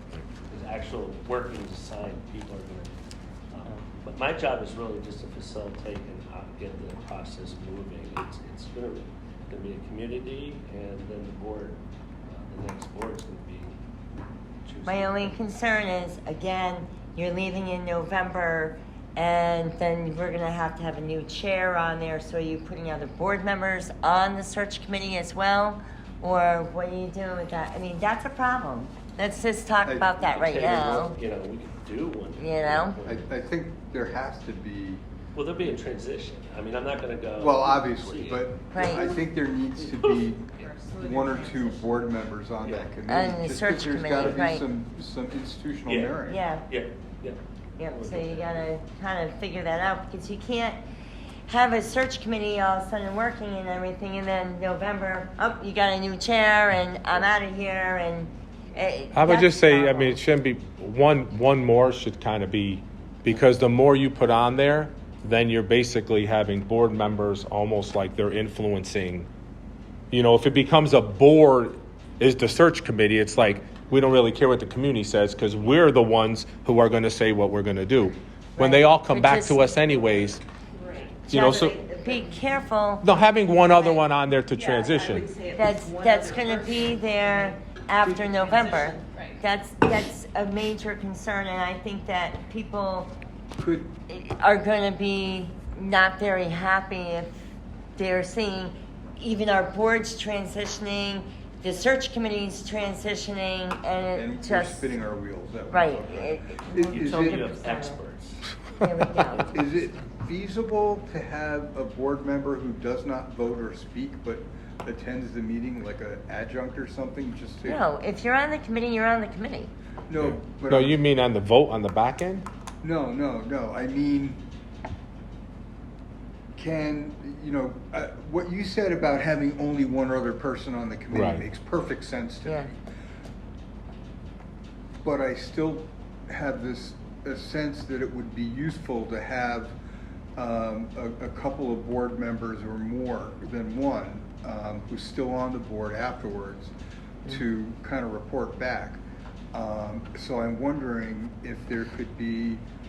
There's actual working design people are doing. Um, But my job is really just to facilitate and uh, get the process moving. It's, it's gonna, gonna be a community and then the board, uh, the next board's gonna be choosing. My only concern is, again, you're leaving in November, and then we're gonna have to have a new chair on there, so are you putting other board members on the search committee as well? Or what are you doing with that? I mean, that's a problem. Let's just talk I- about that right Okay, now. well, You know, we could do one. at You know? one point. I, I think there has to be, Well, there'll be a transition. I mean, I'm not gonna go. well, obviously, Oh, see it. but Right. I think there needs to be one or two board members on that committee. And the just 'cause search There's gotta committee, right. be some, some institutional Yeah. merit. Yeah. Yeah, yeah. Yep, We'll so get you there. gotta kind of figure that out because you can't have a search committee all of a sudden working and everything and then November, oh, you got a new chair and I'm out of here and. it- I would that's just say, I problem. mean, it shouldn't be, one, one more should kind of be, because the more you put on there, then you're basically having board members almost like they're influencing. You know, if it becomes a board is the search committee, it's like, we don't really care what the community says because we're the ones who are going to say what we're going to do. When they Right. all come We're back just- to us anyways, you know, so, Be careful. no, having one other Right. one on there to Yeah, I would transition. say at That's, least one that's other gonna be person. there after November. right. That's, that's a major concern and I think that people Could, are going to be not very happy if they're seeing even our boards transitioning, the search committees transitioning, and it and we're just spinning our wheels. that way. right. Okay. It- Is- You is told me it- you have experts. There we go. Is it feasible to have a board member who does not vote or speak but attends the meeting like an adjunct or something just to? No, if you're on the committee, you're on the committee. No, but. No, you mean on the vote on the back end? No, no, no, I mean, can, you know, uh, what you said about having only one other person on the committee Right. makes perfect sense to me. Yeah. But I still have this, a sense that it would be useful to have um, a, a couple of board members or more than one um, who's still on the board afterwards to kind of report back. Um, So I'm wondering if there could be,